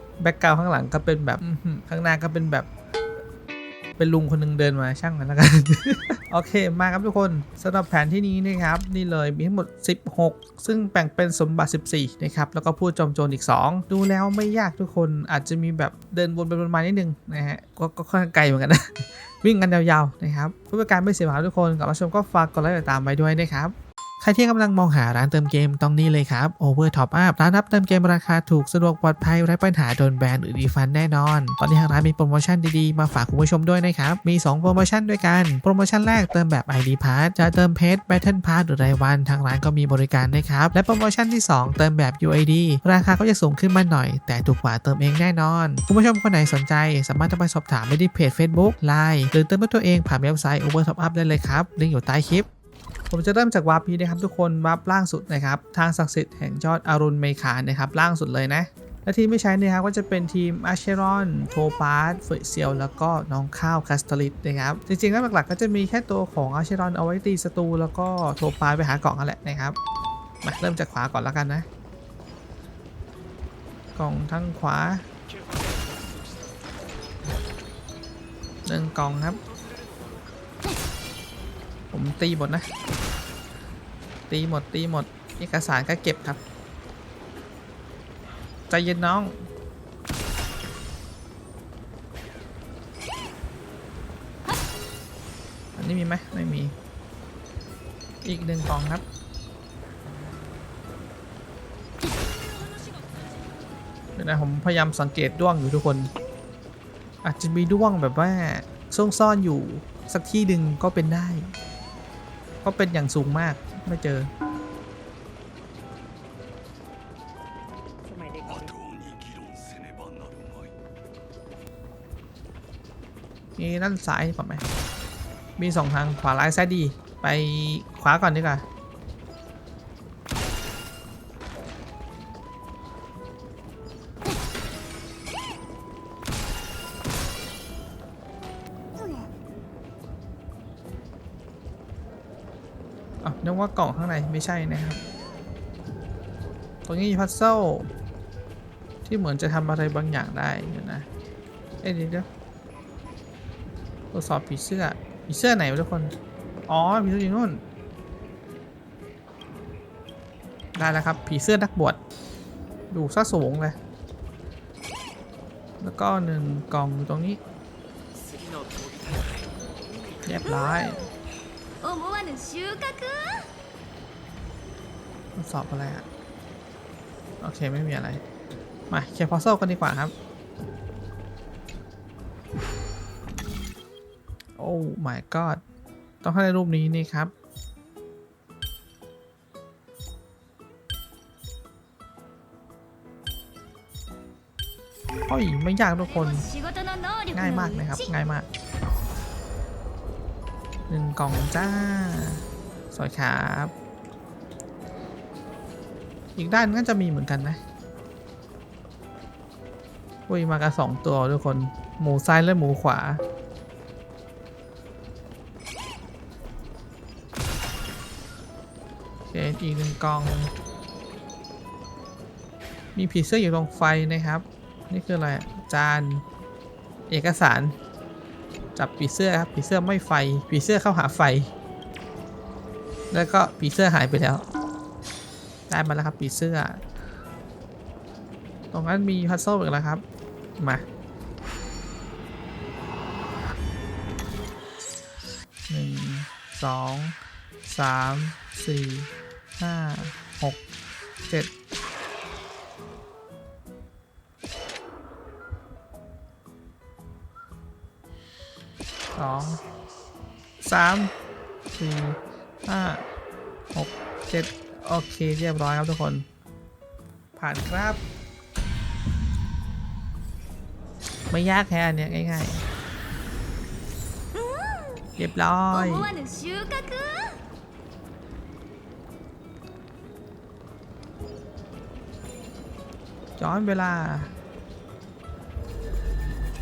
แบ็กกราวข้างหลังก็เป็นแบบข้างหน้าก็เป็นแบบ เป็นลุงคนหนึงเดินมาช่างมันแล้วกัน โอเคมาครับทุกคนสำหรับแผนที่นี้นะครับ นี่เลยมีทั้งหมด 16 ซึ่งแบ่งเป็นสมบัติ 14 นะครับ แล้วก็พูดจอมโจรอีก 2 ดูแล้วไม่ยากทุกคนอาจจะมีแบบเดินวนไปวนมานิดนึงนะฮะก็ค่อนข้างไกลเหมือนกันนะวิ่งกันยาวๆนะครับเพื่อเป็นการไม่เสียเวลาทุกคนกับรับชมก็ฝากกดไลค์ติดตามไว้ด้วยนะครับ ครที่กำลังมองหาร้านเติมเกมต้องนี่เลยครับ Over Top Up ร้านรับเติมเกมราคาถูกสะดวกปลอดภัยไร้ปัญหาโดนแบนหรือรีฟันแน่นอน ตอนนี้ทางร้านมีโปรโมชั่นดีๆ มาฝากคุณผู้ชมด้วยนะครับ มี 2 โปรโมชั่นด้วยกัน โปรโมชั่นแรกเติมแบบ ID Pass จะเติมเพชร Battle Pass หรือรายวันทางร้านก็มีบริการนะครับ และโปรโมชั่นที่ 2 เติมแบบ UID ราคาก็จะสูงขึ้นมาหน่อย แต่ถูกกว่าเติมเองแน่นอน คุณผู้ชมคนไหนสนใจ สามารถไปสอบถามได้ที่เพจ Facebook Line หรือเติมด้วยตัวเองผ่านเว็บไซต์ Over Top Up ได้เลยครับลิงก์อยู่ใต้คลิป ผมจะเริ่มจากวาร์ปนี้นะครับทุกคนวาร์ปล่างสุดนะครับทางศักดิ์สิทธิ์แห่งยอดอารุณเมคานะครับล่างสุดเลยนะและทีมไม่ใช้นะครับก็จะเป็นทีมอาเชรอนโทปาร์เฟเซียลแล้วก็น้องข้าวคาสตลิตนะครับจริงๆแล้วหลักๆก็จะมีแค่ตัวของอาเชรอนเอาไว้ตีศัตรูแล้วก็โทปาร์ไปหากล่องนั่นแหละนะครับมาเริ่มจากขวาก่อนแล้วกันนะ กล่องทางขวาหนึ่งกล่องครับ ผมตีหมดนะ ตีหมดตีหมด เอกสารก็เก็บครับ ใจเย็นน้อง อันนี้มีไหมไม่มี อีกหนึ่งกล่องครับเดี๋ยวนะผมพยายามสังเกตด้วงอยู่ทุกคน อาจจะมีด้วงแบบว่าซ่องซ่อนอยู่สักที่หนึ่งก็เป็นได้ ขาเป็นอย่างสูงมากไม่เจอ สมัยเด็กๆมีด้านซ้ายก่อนไหม มีสองทางขวาร้ายซ้ายดี ไปขวาก่อนดีกว่า นึกว่ากล่องข้างในไม่ใช่นะครับ ตรงนี้มีพัซเซิลที่เหมือนจะทำอะไรบางอย่างได้เดี๋ยนะ เอ้ยเดี๋ยวเดี๋ยวตรวจสอบผีเสื้อผีเสื้อไหนทุกคน อ๋อผีเสื้ออยู่นู่น ได้แล้วครับผีเสื้อนักบวชดูซะสูงเลย แล้วก็หนึ่งกล่องอยู่ตรงนี้เรียบร้อย 思わぬ収穫ทดสอบอะไรอะโอเคไม่มีอะไร มาเคลียร์พอซลกันดีกว่าครับ โอ้ my god ต้องให้ได้รูปนี้นี่ครับ โอ้ย ไม่ยากทุกคน ง่ายมากนะครับ ง่ายมาก หนึ่งกล่องจ้า สวยครับ อีกด้านก็จะมีเหมือนกันนะอุ้ยมากันสองตัวทุกคน หมูซ้ายและหมูขวา โอเค อีกหนึ่งกล่อง มีผีเสื้ออยู่ตรงไฟนะครับ นี่คืออะไร จาน เอกสาร จับผีเสื้อครับผีเสื้อไม่ไฟผีเสื้อเข้าหาไฟ แล้วก็ผีเสื้อหายไปแล้ว ได้มาแล้วครับผีเสื้อ ตรงนั้นมีพัซเซิลอีกแล้วครับ มาหนึ่งสองสามสี่ห้าหกเจ็ด สองสามสี่ห้าหกเจ็ดโอเคเรียบร้อยครับทุกคน ผ่านครับ ไม่ยากแค่นเนี้ยง่ายๆเรียบร้อยย้อนเวลา